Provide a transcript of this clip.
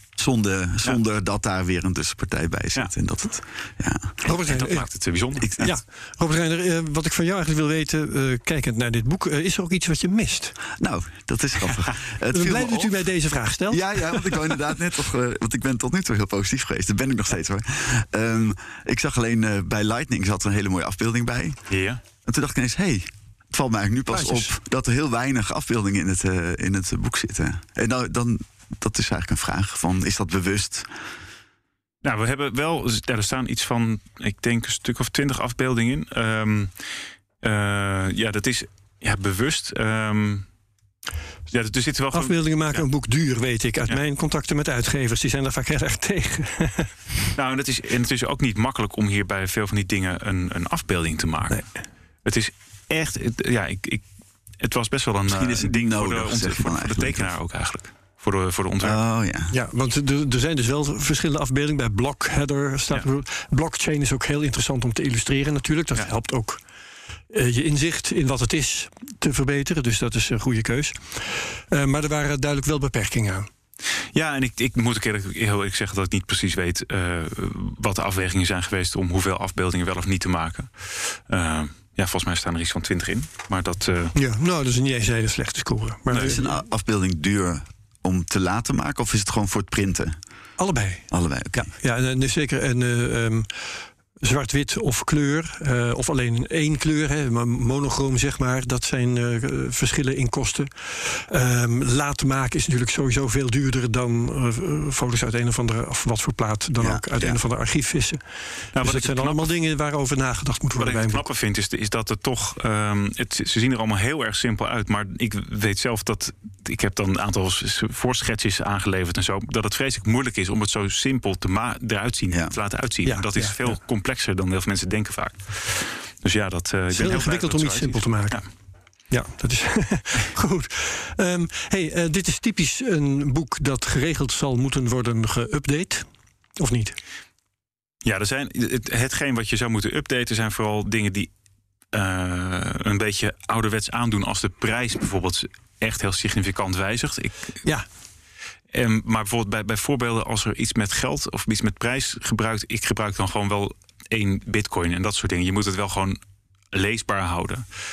Zonder, zonder ja. dat daar weer een tussenpartij bij zit. Ja. En dat het, ja. Robert dat maakt het bijzonder. Ik, ja, Robert Reiner, eh, wat ik van jou eigenlijk wil weten, eh, kijkend naar dit boek, eh, is er ook iets wat je mist? Nou, dat is grappig. Het Ik ben blij dat u mij deze vraag stelt. Ja, ja, want ik wou inderdaad net toch. want ik ben tot nu toe heel positief geweest. Dat ben ik nog steeds hoor. Ehm, ik zag alleen eh, bij Lightning zat er een hele mooie afbeelding bij. Ja. En toen dacht ik ineens, hé, hey, het valt me eigenlijk nu pas Plaatjes. op dat er heel weinig afbeeldingen in het, eh, in het boek zitten. En nou, dan, dat is eigenlijk een vraag van, is dat bewust? Nou, we hebben wel. Er staan iets van, ik denk een stuk of twintig afbeeldingen. Um, uh, ja, dat is ja, bewust. Um, ja, er zitten wel gewoon- Afbeeldingen maken Ja. een boek duur, weet ik. Uit Ja. mijn contacten met uitgevers. Die zijn daar vaak heel erg tegen. Nou, en het, is, en het is ook niet makkelijk om hier bij veel van die dingen een, een afbeelding te maken. Het is echt, het, ja, ik, ik, het was best wel een, Misschien eh, is het ding voor, nodig, de, zeg je voor, de tekenaar ook eigenlijk. Voor de, voor de ontwerper. Oh ja. Ja, want er, er zijn dus wel verschillende afbeeldingen. Bij Blockheader staat Ja. bijvoorbeeld- Blockchain is ook heel interessant om te illustreren natuurlijk. Dat Ja. helpt ook eh, je inzicht in wat het is te verbeteren. Dus dat is een goede keus. Eh, maar er waren duidelijk wel beperkingen aan. Ja, en ik, ik moet ook eerlijk, heel eerlijk zeggen dat ik niet precies weet uh, wat de afwegingen zijn geweest om hoeveel afbeeldingen wel of niet te maken. Ja, volgens mij staan er iets van 20 in. Maar dat. Uh, Ja, nou, dat is niet eens een hele slechte score. Maar is een afbeelding duur om te laten maken of is het gewoon voor het printen? allebei. Allebei, oké. Ja, ja en, en zeker. En, eh, ehm, zwart-wit of kleur, uh, of alleen één kleur, hè, monochroom zeg maar. Dat zijn uh, verschillen in kosten. Um, laten maken is natuurlijk sowieso veel duurder dan uh, foto's uit een of andere, of wat voor plaat dan ja, ook, uit ja. een of andere archief vissen. Nou, dus dat zijn allemaal dingen waarover nagedacht moet worden. Wat ik het knappe vind is, is dat het toch, um, het, ze zien er allemaal heel erg simpel uit. Maar ik weet zelf dat, ik heb dan een aantal voorschetsjes aangeleverd en zo, dat het vreselijk moeilijk is om het zo simpel te eruit zien, te laten uitzien. dat is veel complexer complexer dan heel veel mensen denken vaak. Dus ja, dat uh, is heel ingewikkeld om iets simpel te maken. Ja. Ja, dat is goed. Um, hey, uh, dit is typisch een boek dat geregeld zal moeten worden geüpdate, of niet? Ja, er zijn, het, hetgeen wat je zou moeten updaten zijn vooral dingen die uh, een beetje ouderwets aandoen als de prijs bijvoorbeeld echt heel significant wijzigt. Ik, ja. En, maar bijvoorbeeld bij, bij voorbeelden als er iets met geld of iets met prijs gebruikt, ik gebruik dan gewoon wel één bitcoin en dat soort dingen. Je moet het wel gewoon leesbaar houden.